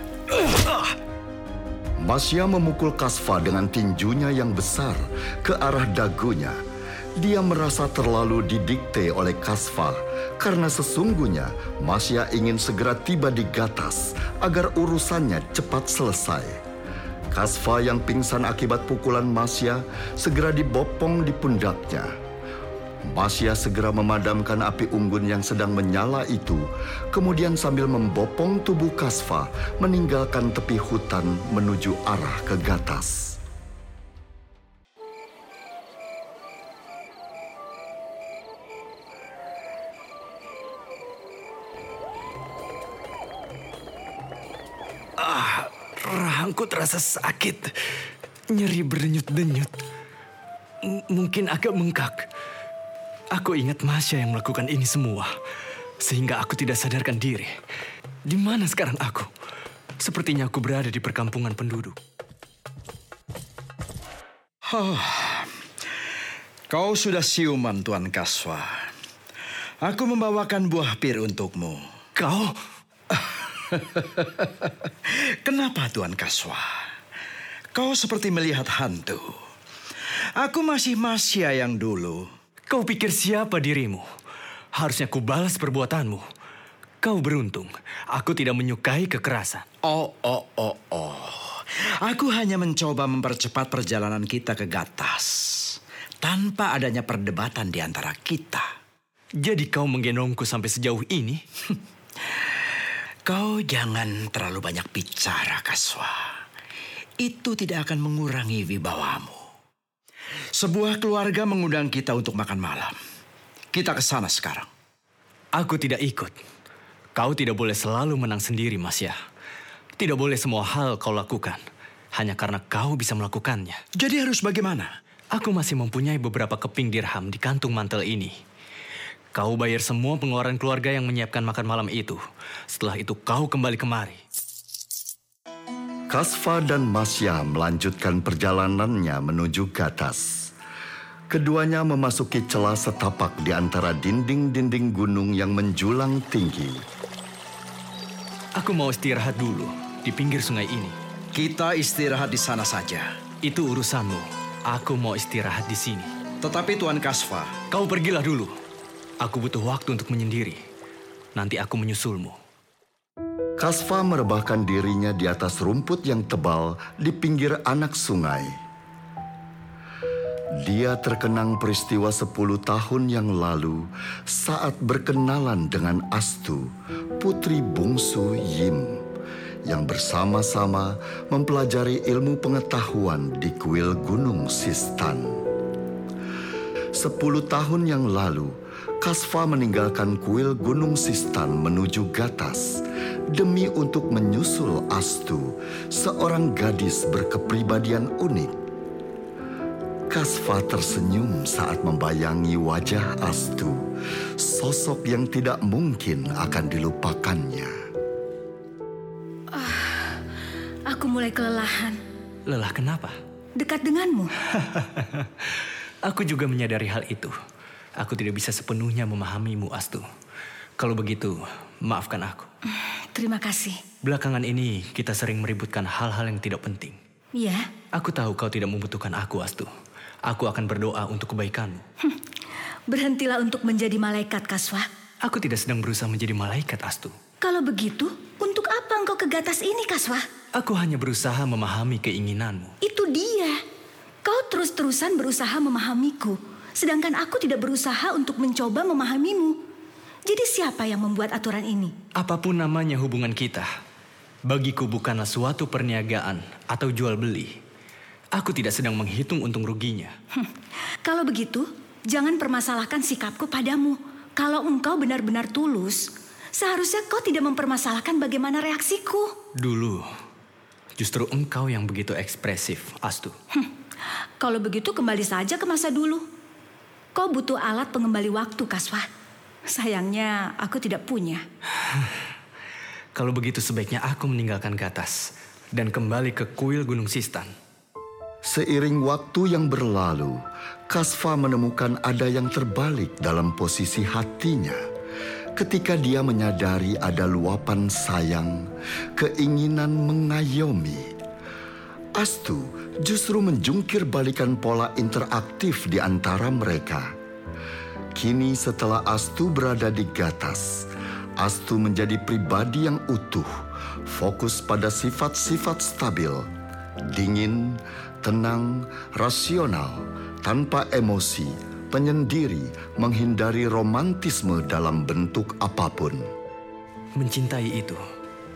Masya memukul Kasva dengan tinjunya yang besar ke arah dagunya Dia merasa terlalu didikte oleh Kasfa karena sesungguhnya Masya ingin segera tiba di Gatas agar urusannya cepat selesai. Kasfa yang pingsan akibat pukulan Masya segera dibopong di pundaknya. Masya segera memadamkan api unggun yang sedang menyala itu, kemudian sambil membopong tubuh Kasfa meninggalkan tepi hutan menuju arah ke Gatas. Rahangku terasa sakit. Nyeri berdenyut-denyut. mungkin agak bengkak. Aku ingat Masya yang melakukan ini semua. Sehingga aku tidak sadarkan diri. Di mana sekarang aku? Sepertinya aku berada di perkampungan penduduk. Oh, kau sudah siuman, Tuan Kaswa. Aku membawakan buah pir untukmu. Kau? Kenapa Tuan Kaswa? Kau seperti melihat hantu. Aku masih Masya yang dulu. Kau pikir siapa dirimu? Harusnya ku balas perbuatanmu. Kau beruntung. Aku tidak menyukai kekerasan. Oh, oh, oh, oh. Aku hanya mencoba mempercepat perjalanan kita ke Gatas. Tanpa adanya perdebatan di antara kita. Jadi kau menggendongku sampai sejauh ini? Kau jangan terlalu banyak bicara, Kaswa. Itu tidak akan mengurangi wibawamu. Sebuah keluarga mengundang kita untuk makan malam. Kita ke sana sekarang. Aku tidak ikut. Kau tidak boleh selalu menang sendiri, Mas ya. Tidak boleh semua hal kau lakukan. Hanya karena kau bisa melakukannya. Jadi harus bagaimana? Aku masih mempunyai beberapa keping dirham di kantung mantel ini. Kau bayar semua pengeluaran keluarga yang menyiapkan makan malam itu. Setelah itu kau kembali kemari. Kasfa dan Masya melanjutkan perjalanannya menuju Gatas. Keduanya memasuki celah setapak di antara dinding-dinding gunung yang menjulang tinggi. Aku mau istirahat dulu di pinggir sungai ini. Kita istirahat di sana saja. Itu urusanmu. Aku mau istirahat di sini. Tetapi Tuan Kasfa... Kau pergilah dulu. Aku butuh waktu untuk menyendiri. Nanti aku menyusulmu. Kasfa merebahkan dirinya di atas rumput yang tebal di pinggir anak sungai. Dia terkenang peristiwa sepuluh tahun yang lalu saat berkenalan dengan Astu, putri bungsu Yim, yang bersama-sama mempelajari ilmu pengetahuan di kuil Gunung Sistan. Sepuluh tahun yang lalu, Kasva meninggalkan kuil Gunung Sistan menuju Gatas demi untuk menyusul Astu, seorang gadis berkepribadian unik. Kasva tersenyum saat membayangi wajah Astu, sosok yang tidak mungkin akan dilupakannya. Ah, aku mulai kelelahan. Lelah kenapa? Dekat denganmu. aku juga menyadari hal itu. Aku tidak bisa sepenuhnya memahamimu, Astu. Kalau begitu, maafkan aku. Terima kasih. Belakangan ini kita sering meributkan hal-hal yang tidak penting. Iya. Aku tahu kau tidak membutuhkan aku, Astu. Aku akan berdoa untuk kebaikanmu. Hm. Berhentilah untuk menjadi malaikat, Kaswa. Aku tidak sedang berusaha menjadi malaikat, Astu. Kalau begitu, untuk apa engkau ke gatas ini, Kaswa? Aku hanya berusaha memahami keinginanmu. Itu dia. Kau terus-terusan berusaha memahamiku. Sedangkan aku tidak berusaha untuk mencoba memahamimu. Jadi siapa yang membuat aturan ini? Apa pun namanya hubungan kita, bagiku bukanlah suatu perniagaan atau jual beli. Aku tidak sedang menghitung untung ruginya. Hm, kalau begitu, jangan permasalahkan sikapku padamu. Kalau engkau benar-benar tulus, seharusnya kau tidak mempermasalahkan bagaimana reaksiku. Dulu, justru engkau yang begitu ekspresif, Astu. Hm, kalau begitu kembali saja ke masa dulu. Kau butuh alat pengembali waktu, Kaswa. Sayangnya aku tidak punya. Kalau begitu sebaiknya aku meninggalkan Gatas dan kembali ke kuil Gunung Sistan. Seiring waktu yang berlalu, Kasva menemukan ada yang terbalik dalam posisi hatinya. Ketika dia menyadari ada luapan sayang, keinginan mengayomi, Astu justru menjungkir balikan pola interaktif di antara mereka. Kini setelah Astu berada di Gatas, Astu menjadi pribadi yang utuh, fokus pada sifat-sifat stabil, dingin, tenang, rasional, tanpa emosi, penyendiri, menghindari romantisme dalam bentuk apa pun. Mencintai itu